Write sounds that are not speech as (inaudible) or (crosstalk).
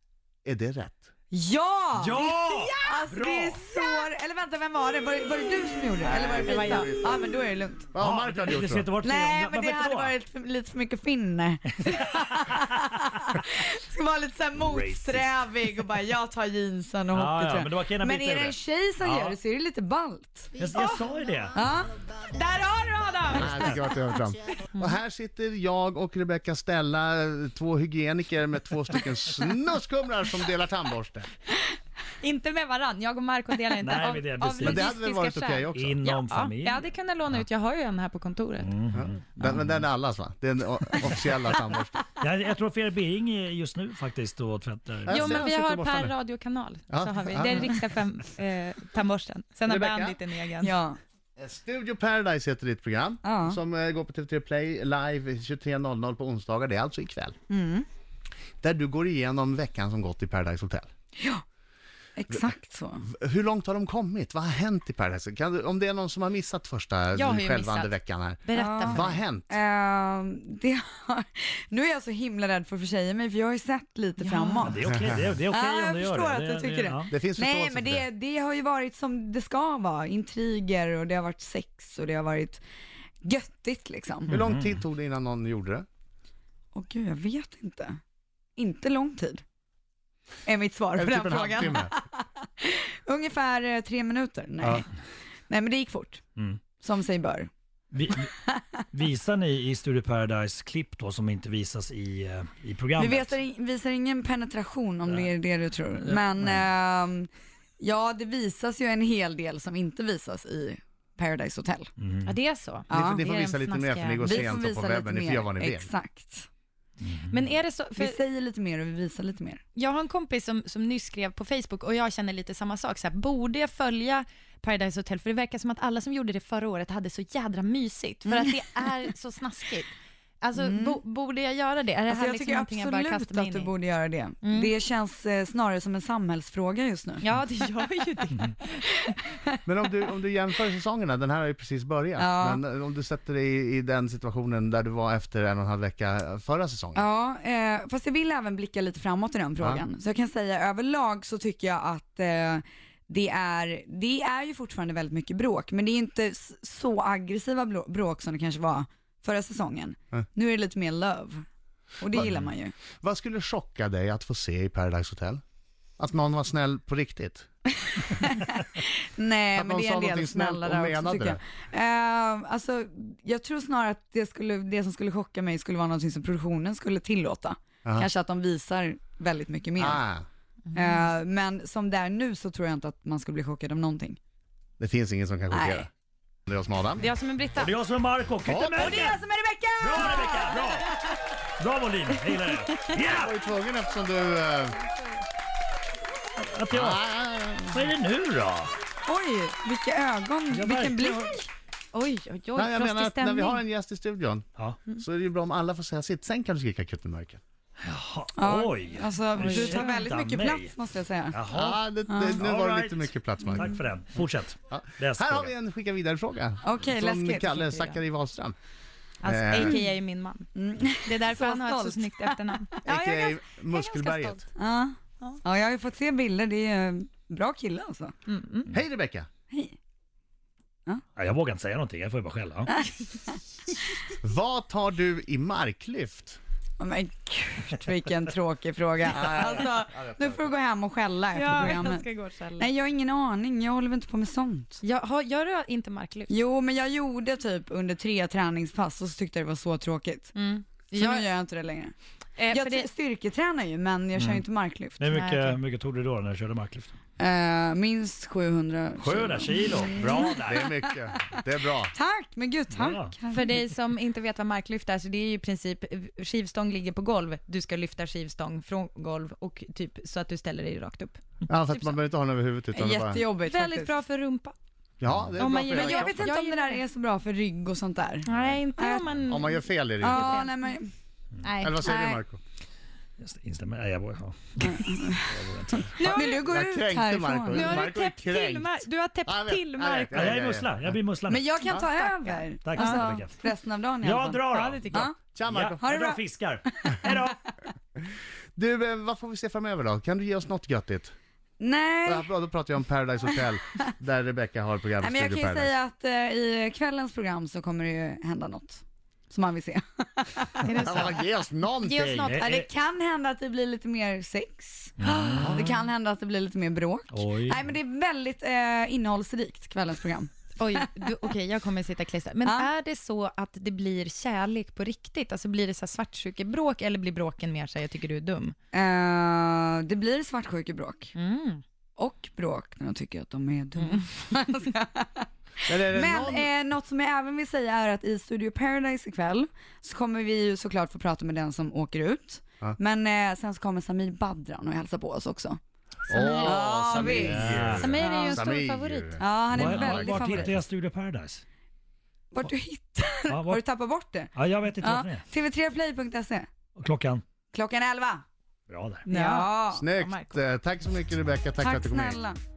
Är det rätt? Ja! Ja! Alltså det är så... Eller vänta, vem var det? Var, det- var det du som gjorde det? Eller var det det var Brita? Ja, men då är det lugnt. Vad har Mark hade det gjort ska då? inte vara tre om Nej, det- men det varför hade då? varit för, lite för mycket finne. (laughs) Ska vara lite såhär motsträvig och bara jag tar jeansen och Ja, ja, hockeytröjan. men det var okej när men Brita är det gjorde en det. tjej som Ja. gör det så är det lite balt. Jag, jag sa ju det. Ja. Där har du Adam! Nej, det kan jag inte överfram. Och här sitter jag och Rebecca Stella, två hygieniker med två stycken snuskhumrar som delar tandborste. Inte med varann, jag och Marco delar inte. Nej, av- men det är av precis. Men det hade väl logistiska varit okej skäl. också? Inom Ja, jag familjen. hade kunnat låna ut, jag har ju en här på kontoret. Mm. Den, men den är allas va? Det är den o- officiella tandborsten. Jag, jag tror Fredrik Bering är just nu faktiskt och tvättar. Ja. Jo, ser men de vi sitter har borta per nu. radiokanal. Ja. Så har vi. Ja. Det är riksdag fem, eh, tandborsten. Sen har Rebecca? Bandit en egen. Ja. Studio Paradise heter ditt program, Ja. som eh, går på TV3 Play live 23.00 på onsdagar, det är alltså ikväll. Mm. Där du går igenom veckan som gått i Paradise Hotel. Exakt så. Hur långt har de kommit? Vad har hänt i Paradise? Kan du, om det är någon som har missat första Jag har ju självande missat. veckan här. Berätta för Vad har mig. hänt? Ehm, (laughs) det har, nu är jag så himla rädd för att försäga mig för jag har ju sett lite framåt. Det är okej det, är- det är okej Ja, om jag du gör förstår att det. du tycker det. ja. Det finns Nej förståelse men för det, det har ju varit som det ska vara, intriger och det har varit sex och det har varit göttigt liksom. Hur lång tid tog det innan någon gjorde det? Åh gud, jag vet inte. Inte lång tid. Är mitt svar på Eller den typ en frågan. halvtimme? Ungefär eh, tre minuter. Nej. Ja. Nej, men det gick fort. Mm. Som sig bör. Vi, vi- (laughs) visar ni i Studio Paradise klipp då som inte visas i, eh, i Vi programmet? visar, in- visar ingen penetration om det är det du tror. Ja, Men ehm, ja, det visas ju en hel del som inte visas i Paradise Hotel. Mhm. Ja, det är så. Ni får, ni det får är visa en lite mer för ni snaskiga- går Vi får sent och visa på lite webben, ni mer. får göra vad ni vill. Exakt. Men Mm. är det så, för Vi säger lite mer och vi visar lite mer. jag har en kompis som, som nyss skrev på Facebook och jag känner lite samma sak. Så här, borde jag följa Paradise Hotel? För det verkar som att alla som gjorde det förra året hade så jädra mysigt. För att det är så snaskigt. Alltså, bo, borde jag göra det? Är det Alltså, här jag liksom tycker någonting jag bara absolut kastar mig att in du i? Mm. borde göra det. Det känns eh, snarare som en samhällsfråga just nu. (laughs) Ja, det gör ju det. Men om du, om du jämför säsongerna, den här har ju precis börjat. Ja. Men eh, om du sätter dig i, i den situationen där du var efter en och en halv vecka eh, förra säsongen. Ja, eh, fast jag vill även blicka lite framåt i den frågan. Så jag kan säga överlag så tycker jag att eh, det, är, det är ju fortfarande väldigt mycket bråk, men det är ju inte s- så aggressiva blå- bråk som det kanske var förra säsongen. Nu är det lite mer love. Och det gillar man ju. Vad skulle chocka dig att få se i Paradise Hotel? Att någon var snäll på riktigt? Nej, Att men någon det sa är en någonting del snällt och snällare också menade tycker jag. Eh, alltså, jag tror snarare att det, skulle, det som skulle chocka mig skulle vara någonting som produktionen skulle tillåta. Aha. Kanske att de visar väldigt mycket mer. Ah, Eh, men som det är nu så tror jag inte att man skulle bli chockad av någonting. det finns ingen som kan Nej. chockera. Det är jag som är Adam. Det är jag som är Britta. Och det är jag som är Marco, knyter med jag som är Rebecka! Bra Rebecka, bra! Bra volym, jag gillar det. Jag Ja! var ju tvungen eftersom du... eh, Att jag, ah, vad är det nu då? Oj, vilka ögon, vilken verkligen. blick. Oj, oj, oj, Nej, jag frostig menar att när vi stämning. har en gäst i studion Ja. så är det ju bra om alla får säga sitt. Sen kan du skrika kutt i mörker. Ha, Ja, oj! Alltså, du Ursäkta tar väldigt mycket mig. plats måste jag säga. Jaha, Ah, det, det, nu var det Alright. lite mycket plats, Mark. tack för den. Fortsätt. Ja. Läs Här har frågan. vi en skicka vidare-fråga. Okej, Från läskigt. Kalle Zackari Wahlström. Alltså, Eh. a.k.a. min man. Det Mm. är därför Så han har ett så stolt. snyggt efternamn. (laughs) jag är A.k.a. ganska- jag är ganska Muskelberget. stolt. Ja. ja, jag har ju fått se bilder, det är en bra kille alltså. mm. Hej Rebecka! Ja, jag vågar inte säga någonting, jag får ju bara skälla. Ja. Vad tar du i marklyft? Oh, men gud, vilken (laughs) tråkig fråga. Alltså, nu får du gå hem och skälla efter Ja, jag programmet. ska gå och skälla. Nej, jag har ingen aning, jag håller väl inte på med sånt. Jag har, gör du inte marklyft? Jo, men jag gjorde typ under tre träningspass och så tyckte jag det var så tråkigt. Så Mm. Jag- nu gör jag inte det längre. Eh, Jag för t- det, styrketränar ju, men jag kör Mm. ju inte marklyft. Hur mycket, Nej, okej. hur mycket tog du då när du körde marklyft? Eh, minst 700 700 kilo, bra där. Det är mycket. Det är bra. Tack, men gud Bra. tack. för dig som inte vet vad marklyft är, så det är ju i princip eh, skivstång ligger på golv, du ska lyfta skivstång från golv och typ så att du ställer dig rakt upp. Ja, för att man behöver inte ha den över huvudet utan det bara... Jättejobbigt Väldigt faktiskt. bra för rumpa. Ja, det är Om bra man för gillar- hela Men jag kroppen. vet inte Jag om det där gillar är så bra för rygg och sånt där. Nej, inte om man... Om man gör fel är det ju... Ja, nej men Äh, Nej. Eller vad säger du Nej. Marco? Just, instämmer. Nej, jag vågar, ja. vill du gå Jag ut kränkte Marco. Nu härifrån? har du Marco är täppt till, kränkt. Mar- du har täppt Ja, jag vet, till jag vet, Mark. Ja, jag är mussla, jag blir mussla. Men jag kan ta över. Tack så Alltså, mycket. resten av dagen i alla Jag fall. drar det då. tycker jag. Tja Marco! Ja, Ha det jag drar bra. (laughs) fiskar. Hejdå! Du, eh, vad får vi se framöver då? Kan du ge oss något göttigt? Ja, Nej. bra, då pratar jag om Paradise Hotel, där Rebecca har programmet nej, men jag kan Studio ju Paradise. säga att eh, i kvällens program så kommer det ju hända något som man vill se. Ja, ge oss någonting! Ge oss något. Ja, det kan hända att det blir lite mer sex. Det kan hända att det blir lite mer bråk. Oj. Nej men det är väldigt eh, innehållsrikt, kvällens program. Oj, du- okej jag kommer sitta klistrad. Men Ja. är det så att det blir kärlek på riktigt? Alltså blir det så här svartsjukebråk eller blir bråken mer så här, jag tycker du är dum? Eh, det blir svartsjukebråk. Mm. Och bråk när de tycker att de är Mm. dumma. Men är det Men någon... eh, något som jag även vill säga är att i Studio Paradise ikväll så kommer vi ju såklart få prata med den som åker ut. Ja. Men eh, sen så kommer Samir Badran och hälsa på oss också. Åh, Ja, Samir! visst. Samir är ju en Samir. stor favorit. Ja, han är Var- en väldigt Vart hittar favorit. jag Studio Paradise? Vart du hittar? Ja, Har du vart, tappat bort det? ja, jag vet inte Ja, vart den är. TV3play.se. Och Klockan? Klockan 11. Bra där. Ja, Snyggt! Marco. Eh, Tack så mycket Rebecca, tack, för att Tack du kom hit. snälla.